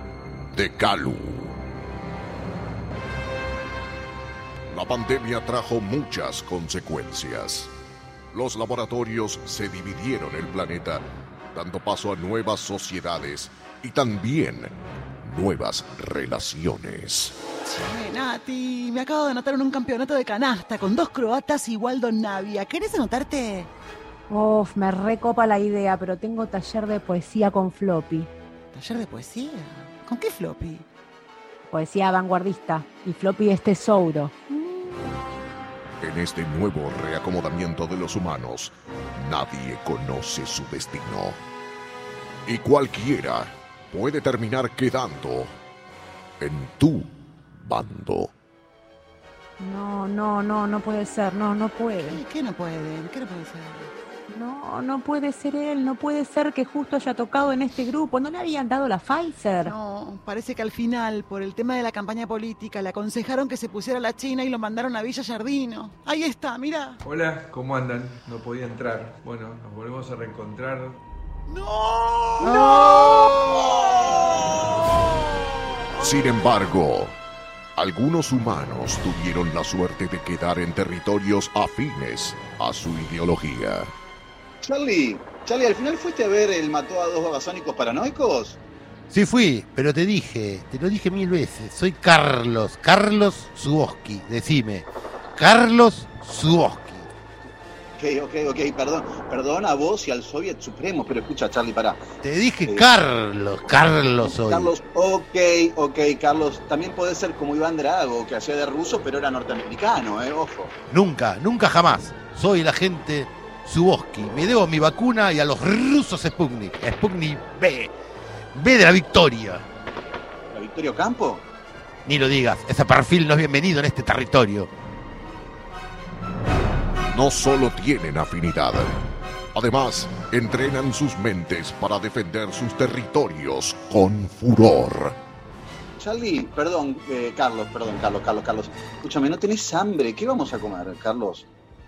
de Kalu. La pandemia trajo muchas consecuencias. Los laboratorios se dividieron el planeta, dando paso a nuevas sociedades y también nuevas relaciones. Che, Nati, me acabo de anotar en un campeonato de canasta con dos croatas y Waldo Navia. ¿Querés anotarte? Uf, me recopa la idea, pero tengo taller de poesía con floppy. ¿Taller de poesía? ¿Con qué floppy? Poesía vanguardista. Y floppy es tesouro. En este nuevo reacomodamiento de los humanos, nadie conoce su destino. Y cualquiera puede terminar quedando en tu bando. No, no, no, no puede ser. No, no puede. ¿Qué, qué no puede? ¿Qué no puede ser? No, no puede ser él. No puede ser que justo haya tocado en este grupo. ¿No le habían dado la Pfizer? No, parece que al final, por el tema de la campaña política, le aconsejaron que se pusiera la China y lo mandaron a Villa Jardino. Ahí está, mira. Hola, ¿cómo andan? No podía entrar. Bueno, nos volvemos a reencontrar. ¡No! Sin embargo, algunos humanos tuvieron la suerte de quedar en territorios afines a su ideología. Charlie, Charlie, ¿al final fuiste a ver el mató a dos babasónicos paranoicos? Sí fui, pero te dije, te lo dije mil veces, soy Carlos, Carlos Suboski, decime, Carlos Suboski. Ok, ok, ok, perdón. Perdón a vos y al Soviet Supremo, pero escucha, Charlie, pará. Te dije Sí. Carlos, Carlos soy. Carlos, ok, ok, Carlos. También puede ser como Iván Drago, que hacía de ruso, pero era norteamericano, eh, ojo. Nunca, nunca jamás. Soy el agente Suboski. Me debo a mi vacuna y a los rusos Sputnik. Sputnik B. B de la victoria. ¿La Victorio Campo? Ni lo digas, ese perfil no es bienvenido en este territorio. No solo tienen afinidad, además entrenan sus mentes para defender sus territorios con furor. Charlie, perdón, eh, Carlos, perdón, Carlos, Carlos, Carlos. Escúchame, no tenés hambre. ¿Qué vamos a comer, Carlos?